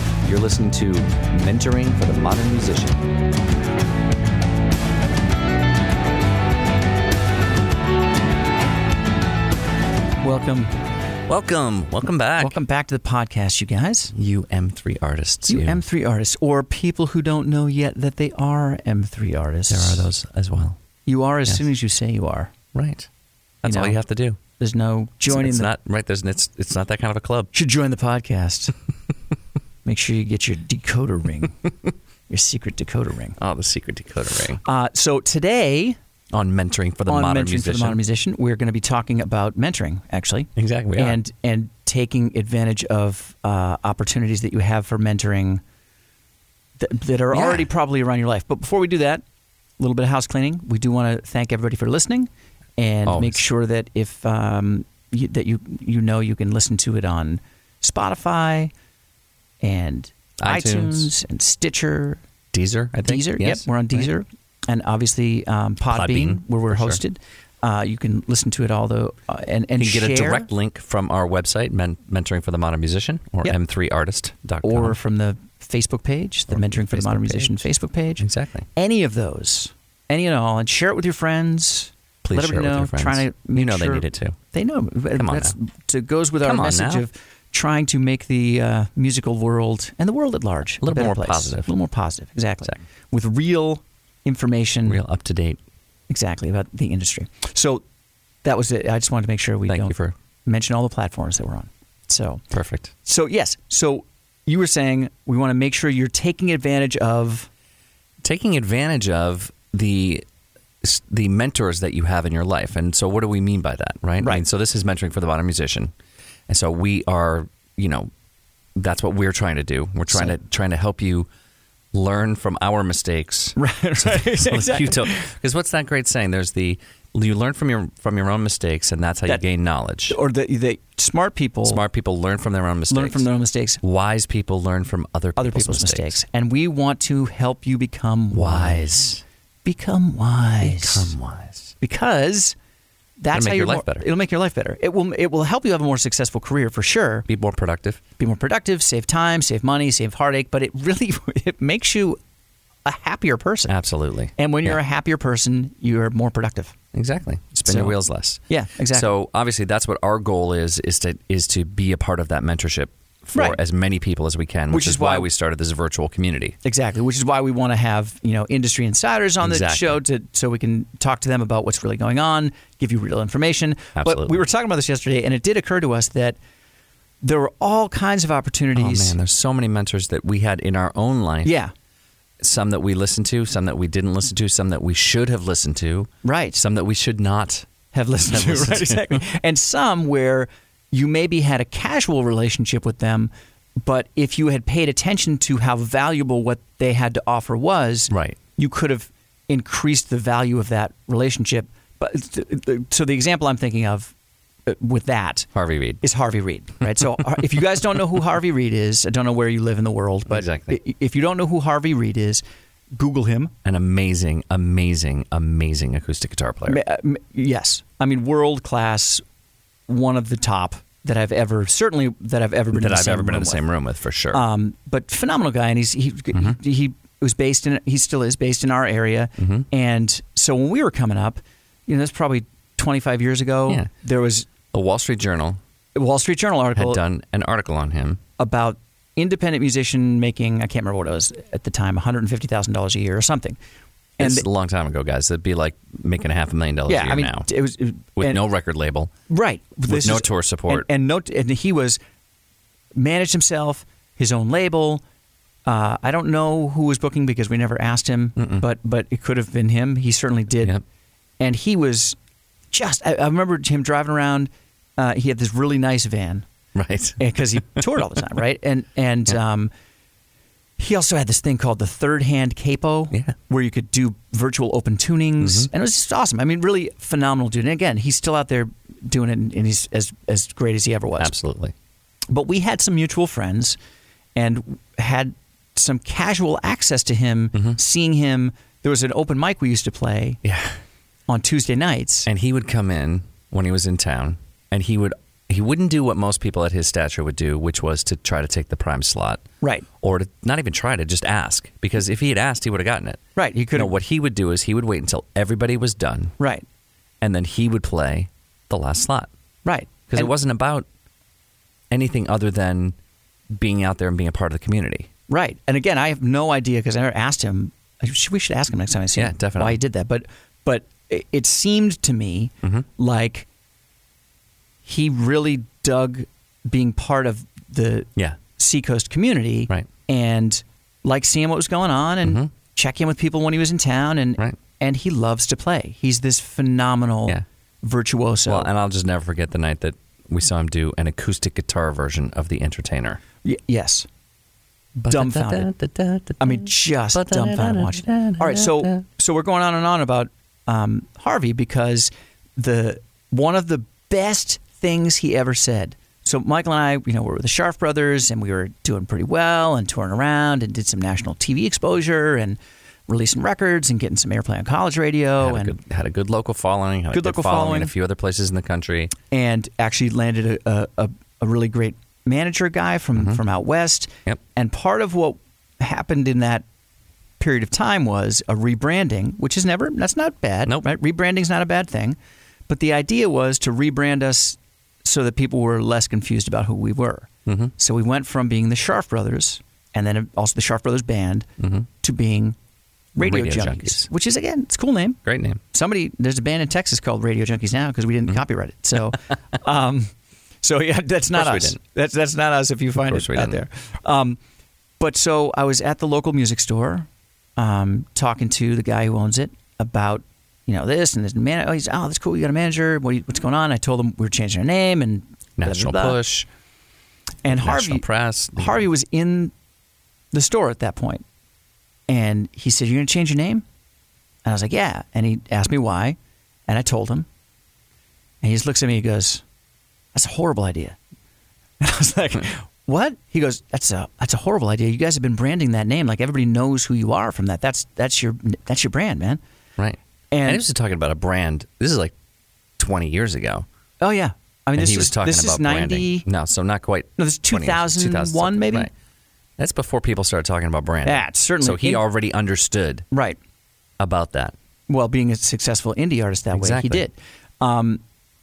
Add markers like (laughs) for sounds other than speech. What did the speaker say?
You're listening to Mentoring for the Modern Musician. Welcome, Welcome. Welcome back. welcome back to the podcast, you guys. You M3 artists. You M3 artists, or people who don't know yet that they are M3 artists. There are those as well. You are as Yes. soon as you say you are. Right. That's all know, you have to do. There's no joining it's the. not right there's it's it's not that kind of a club. should join the (laughs) podcast. Make sure you get your decoder ring, your secret decoder ring. Oh, the secret decoder ring. Uh, so today On mentoring for the on modern mentoring musician. for the modern musician, we're going to be talking about mentoring actually. Exactly, we are. And and taking advantage of uh, opportunities that you have for mentoring that, that are Yeah. already probably around your life. But before we do that, a little bit of house cleaning. We do want to thank everybody for listening, and make Always. sure that if um, you, that you you know you can listen to it on Spotify and iTunes. iTunes and Stitcher Deezer, I think. Deezer. Yes. Yep, we're on Right. Deezer, and obviously um, Podbean, Podbean, where we're for sure. hosted. Uh, you can listen to it all though, uh, and and You can get a share, direct link from our website, men- Mentoring for the Modern Musician, or Yep. m3artist.com. or from the Facebook page, the Or from Mentoring for the Facebook Modern Musician page. Facebook page. Exactly. Any of those, any and all, and share it with your friends. Please Let share everybody it with know. your friends. Trying to make you know they sure- need it too. They know. Come on That's, now. It goes with our Come on message now. of trying to make the uh, musical world and the world at large A little better more place. positive. A little more positive, exactly. Exactly. With real information, Real up to date. exactly about the industry. So that was it. I just wanted to make sure we Thank don't you for mention all the platforms that we're on. So, perfect. so yes. So you were saying we want to make sure you're taking advantage of (laughs) taking advantage of the the mentors that you have in your life. And so, what do we mean by that, right? Right. I mean, so this is mentoring for the modern musician, and so we are, you know, that's what we're trying to do. We're trying So- to trying to help you learn from our mistakes, (laughs) right, right, exactly. Because what's that great saying? There's the you learn from your from your own mistakes, and that's how That- you gain knowledge. or that that smart people Smart people learn from their own mistakes. learn from their own mistakes, Wise people learn from other other people's, mistakes. and we want to help you become Wise. Become wise. Become wise. because that's It'll how make you're your life more- better. It'll make your life better. It will. It will help you have a more successful career for sure. Be more productive. be more productive, save time, save money, save heartache, but it really (laughs) it makes you a happier person. Absolutely. And when Yeah. you're a happier person, you're more productive. Exactly. Spin your So- wheels less. Yeah, exactly. So obviously that's what our goal is is to is to be a part of that mentorship for Right. as many people as we can, which, is, why, we started this virtual community. Exactly, which is why we want to have, you know, industry insiders on the Exactly. show to so we can talk to them about what's really going on, give you real information. But we Absolutely. were talking about this yesterday and it did occur to us that there were all kinds of Oh opportunities. man, there's so many mentors that we had in our own life. yeah. Some that we listened to, some that we didn't listen to, some that we should have listened to. Right. Some that we should not. have listened Have to. listened right, to. exactly. and some where you maybe had a casual relationship with them, but if you had paid attention to how valuable what they had to offer was, Right. you could have increased the value of that relationship. But th- th- so the example I'm thinking of uh, with that Harvey Reid. is Harvey Reid, right? So Har- if you guys don't know who Harvey Reid is, I don't know where you live in the world, but Exactly. i- if you don't know who Harvey Reid is, Google him. An amazing, amazing, amazing acoustic guitar player. Ma- uh, m- yes, I mean world class, one of the top that I've ever certainly that I've ever been that in the I've same ever been in room the same with. room Mm-hmm. with for sure. Um, but phenomenal guy, and he's he he, he was based in he still is based in our area, Mm-hmm. and so when we were coming up, you know, that's probably twenty five years ago. Yeah. There was the Wall Street Journal a Wall Street Journal had article done an article on him. about independent musician making I can't remember what it was at the time one hundred and fifty thousand dollars a year or something, and it's a long time ago, guys. It'd be like making a half a million dollars yeah, a year I mean now it was it- with and- no record label. (laughs) Right. This no tour support. And, and no and he was managed himself, his own label. Uh, I don't know who was booking because we never asked him, but but it could have been him. He certainly did. Yep. And he was just I, I remember him driving around uh, he had this really nice van Right. because he toured all the time, right? And and um, he also had this thing called the third hand capo, Yeah. Mm-hmm. where you could do virtual open tunings, and it was just awesome. I mean, really phenomenal dude. And again, he's still out there doing it, and he's as as great as he ever was. Absolutely. But we had some mutual friends, and had some casual access to him, seeing him. There was an open mic we used to play Mm-hmm. Yeah. on Tuesday nights. And he would come in when he was in town, and he would he wouldn't do what most people at his stature would do, which was to try to take the prime slot. Right. Or to not even try to just ask because if he had asked, he would have gotten it. Right, he You know could've- what he would do is he would wait until everybody was done, Right. and then he would play the last slot Right. because it And- wasn't about anything other than being out there and being a part of the community. Right. And again, I have no idea because I never asked him. I should- We should ask him next time I see Yeah, him definitely. why he did that. But but it it seemed to me Mm-hmm. like he really dug being part of the Yeah. Seacoast community, Right. Mm-hmm. And like seeing what was going on and check in with people when he was in town, and Right. and he loves to play. He's this phenomenal Yeah. virtuoso. Well, and I'll just never forget the night that we saw him do an acoustic guitar version of The Entertainer. Y- yes, dumbfounded. I mean, just dumbfounded watching. All right, so so we're going on and on about um, Harvey because the one of the best things he ever said. So Michael and I, you know, were with the Sharp Brothers, and we were doing pretty well and touring around and did some national TV exposure and releasing records and getting some airplay on college radio had, and a good, had a good local following, had Good a good local following, following. in a few other places in the country. and actually landed a, a, a, a really great manager guy from, from out west. Mm-hmm. Yep. And part of what happened in that period of time was a rebranding, which is never, that's not bad. Nope. Right? Rebranding's not a bad thing. But the idea was to rebrand us so that people were less confused about who we were. Mm-hmm. So we went from being the Sharp Brothers and then also the Sharp Brothers Band to being Radio, Mm-hmm. Radio junkies, Junkies. which is, again, it's a cool name Great name. somebody there's a band in Texas called Radio Junkies now because we Mm-hmm. didn't copyright it. (laughs) So, um, so yeah, that's not course we us. didn't. That's that's not us. If you find course it we out there, didn't. um, but so I was at the local music store, um, talking to the guy who owns it about you know this and this man. Oh, he's oh that's cool. You got a manager. What, do you- what's going on? I told him we were changing our name and blah, blah, National blah. Push, and National Harvey Press. the- Harvey was in the store at that point, and he said, "You're going to change your name?" And I was like, "Yeah." And he asked me why, and I told him, and he just looks at me. He goes, "That's a horrible idea." (laughs) And I was Hmm. like, "What?" He goes, "That's a that's a horrible idea. You guys have been branding that name like everybody knows who you are from that. That's that's your that's your brand, man." Right. And- And, he was talking about a brand. This is like 20 years ago. Oh yeah, I mean and this he was is talking this about is ninety. branding. No, so not quite. No, this is 20 years, 2001 maybe? Right. That's before people started talking about branding. Yeah, it's certainly- So he in- already understood Right. about that. well, being a successful indie artist that Exactly. way, he did. Um,